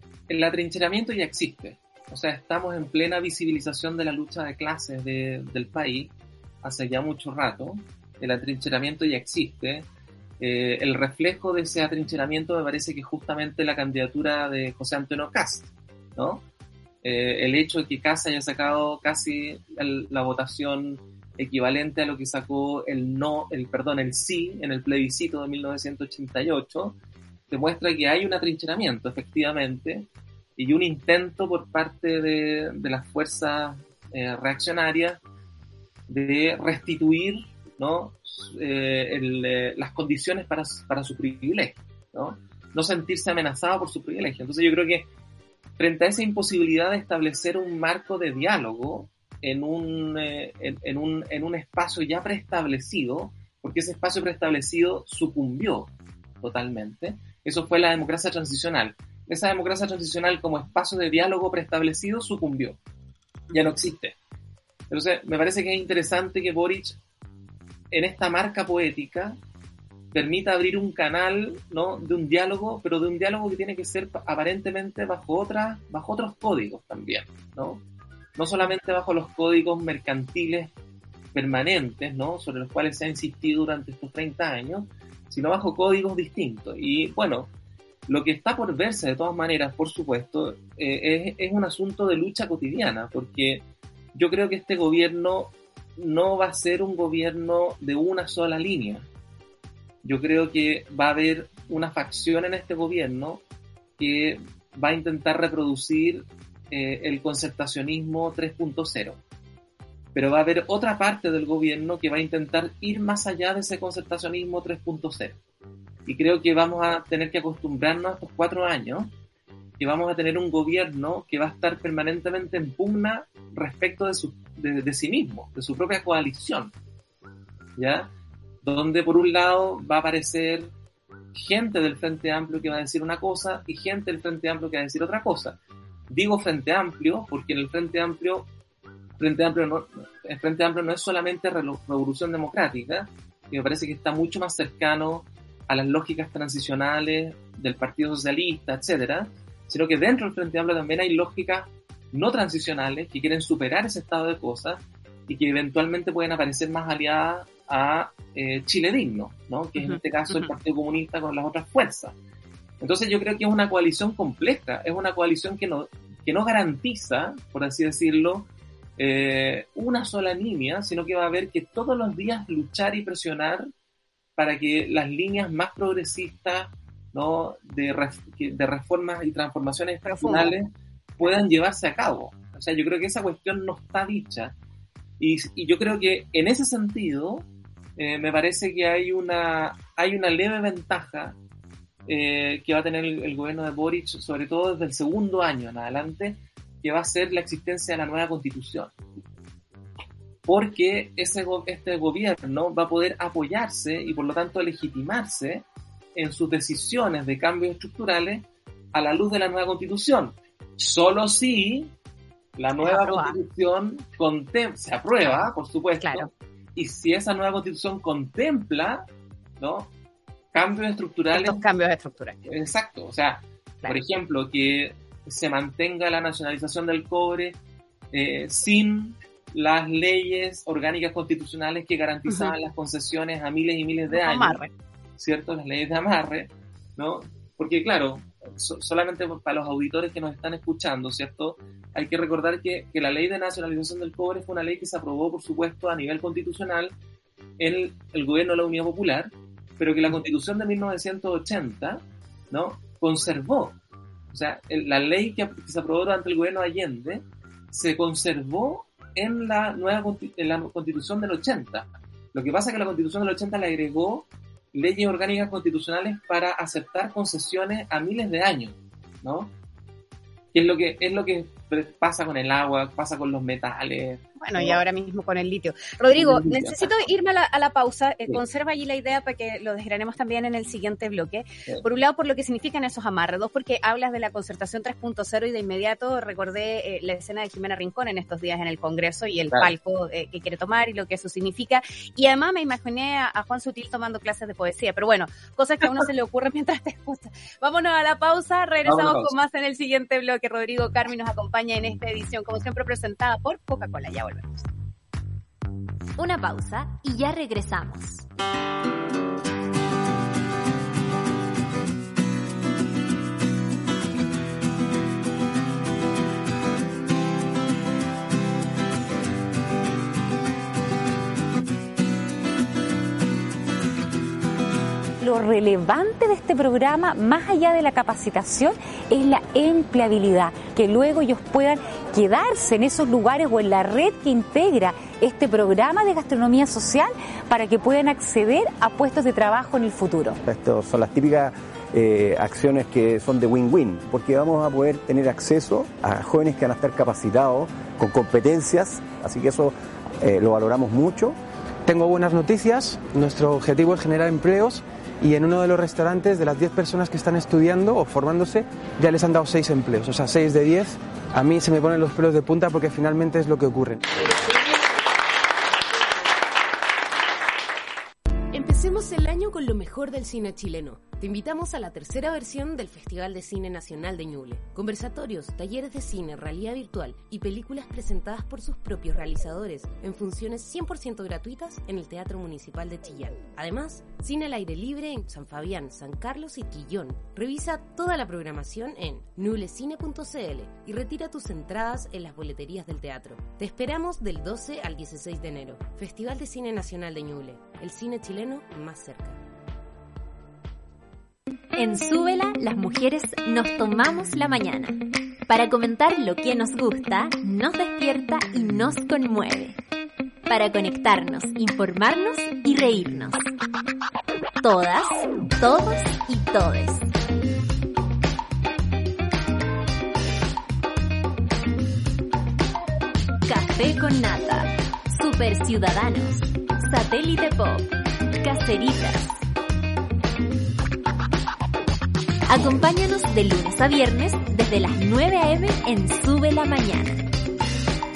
el atrincheramiento ya existe. O sea, estamos en plena visibilización de la lucha de clases del país hace ya mucho rato. El atrincheramiento ya existe. Eh, el reflejo de ese atrincheramiento me parece que justamente la candidatura de José Antonio Cast, ¿no? Eh, el hecho de que Cast haya sacado casi la votación equivalente a lo que sacó el no, el perdón, el sí en el plebiscito de 1988, demuestra que hay un atrincheramiento, efectivamente, y un intento por parte de, las fuerzas eh, reaccionarias de restituir ¿no? Eh, eh, las condiciones para, para, su privilegio, ¿no? no sentirse amenazado por su privilegio. Entonces yo creo que frente a esa imposibilidad de establecer un marco de diálogo en un, en, un, en un espacio ya preestablecido, porque ese espacio preestablecido sucumbió totalmente, eso fue la democracia transicional esa democracia transicional como espacio de diálogo preestablecido sucumbió. Ya no existe. Entonces, me parece que es interesante que Boric, en esta marca poética, permita abrir un canal ¿no? de un diálogo, pero de un diálogo que tiene que ser aparentemente bajo, otra, bajo otros códigos también, ¿no? No solamente bajo los códigos mercantiles permanentes, ¿no? Sobre los cuales se ha insistido durante estos 30 años, sino bajo códigos distintos. Y bueno, lo que está por verse de todas maneras, por supuesto, eh, es, un asunto de lucha cotidiana, porque yo creo que este gobierno no va a ser un gobierno de una sola línea. Yo creo que va a haber una facción en este gobierno que va a intentar reproducir eh, el concertacionismo 3.0. Pero va a haber otra parte del gobierno que va a intentar ir más allá de ese concertacionismo 3.0. Y creo que vamos a tener que acostumbrarnos a estos cuatro años que vamos a tener un gobierno que va a estar permanentemente en pugna respecto de, su, de, sí mismo, de su propia coalición. ¿Ya? Donde por un lado va a aparecer gente del Frente Amplio que va a decir una cosa y gente del Frente Amplio que va a decir otra cosa. Digo Frente Amplio porque en el Frente Amplio, Frente Amplio no, el Frente Amplio no es solamente revolución democrática, que me parece que está mucho más cercano a las lógicas transicionales del Partido Socialista, etcétera, sino que dentro del Frente Amplio también hay lógicas no transicionales que quieren superar ese estado de cosas y que eventualmente pueden aparecer más aliadas a eh, Chile Digno, ¿no? que es en este caso el Partido Comunista con las otras fuerzas. Entonces yo creo que es una coalición compleja, es una coalición que no, que no garantiza, por así decirlo, eh, una sola línea, sino que va a haber que todos los días luchar y presionar para que las líneas más progresistas ¿no? de, de reformas y transformaciones estructurales puedan llevarse a cabo. O sea, yo creo que esa cuestión no está dicha. Y, y yo creo que en ese sentido, eh, me parece que hay una, hay una leve ventaja eh, que va a tener el, gobierno de Boric, sobre todo desde el segundo año en adelante, que va a ser la existencia de la nueva constitución. Porque ese, este gobierno va a poder apoyarse y por lo tanto legitimarse en sus decisiones de cambios estructurales a la luz de la nueva constitución. Solo si la nueva constitución se aprueba, por supuesto, y si esa nueva constitución contempla, ¿no? Cambios estructurales. cambios estructurales. Exacto. O sea, por ejemplo, que se mantenga la nacionalización del cobre eh, sin las leyes orgánicas constitucionales que garantizaban las concesiones a miles y miles de años. ¿cierto? Las leyes de amarre, ¿no? Porque claro, solamente para los auditores que nos están escuchando, ¿cierto? Hay que recordar que, que, la ley de nacionalización del cobre fue una ley que se aprobó, por supuesto, a nivel constitucional en el, gobierno de la Unidad Popular, pero que la constitución de 1980, ¿no? Conservó. O sea, la ley que, se aprobó durante el gobierno de Allende se conservó en la nueva en la constitución del 80. Lo que pasa es que la constitución del 80 le agregó leyes orgánicas constitucionales para aceptar concesiones a miles de años, ¿no? Es lo que es lo que pasa con el agua, pasa con los metales, bueno, y ahora mismo con el litio. Rodrigo, necesito irme a la, pausa. Eh, conserva allí la idea para que lo desgranemos también en el siguiente bloque. Por un lado, por lo que significan esos amarres. Dos, porque hablas de la concertación 3.0 y de inmediato recordé eh, la escena de Jimena Rincón en estos días en el Congreso y el palco eh, que quiere tomar y lo que eso significa. Y además me imaginé a, Juan Sutil tomando clases de poesía. Pero bueno, cosas que a uno se le ocurre mientras te escucha. Vámonos a la pausa. Regresamos con más en el siguiente bloque. Rodrigo Carmi nos acompaña en esta edición, como siempre presentada por Coca-Cola. Ya una pausa y ya regresamos. Lo relevante de este programa, más allá de la capacitación, es la empleabilidad, que luego ellos puedan quedarse en esos lugares o en la red que integra este programa de gastronomía social para que puedan acceder a puestos de trabajo en el futuro. Estas son las típicas eh, acciones que son de win-win, porque vamos a poder tener acceso a jóvenes que van a estar capacitados con competencias, así que eso eh, lo valoramos mucho. Tengo buenas noticias, nuestro objetivo es generar empleos y en uno de los restaurantes de las 10 personas que están estudiando o formándose ya les han dado 6 empleos, o sea, 6 de 10. A mí se me ponen los pelos de punta porque finalmente es lo que ocurre. Del cine chileno. Te invitamos a la tercera versión del Festival de Cine Nacional de Ñuble. Conversatorios, talleres de cine, realidad virtual y películas presentadas por sus propios realizadores en funciones 100% gratuitas en el Teatro Municipal de Chillán. Además, cine al aire libre en San Fabián, San Carlos y Quillón. Revisa toda la programación en nublecine.cl y retira tus entradas en las boleterías del teatro. Te esperamos del 12 al 16 de enero. Festival de Cine Nacional de Ñuble. El cine chileno más cerca. En Súbela, las mujeres nos tomamos la mañana para comentar lo que nos gusta, nos despierta y nos conmueve. Para conectarnos, informarnos y reírnos. Todas, todos y todes. Café con nata. Super Ciudadanos. Satélite Pop. Caceritas. Acompáñanos de lunes a viernes desde las 9 a.m. en Sube la Mañana.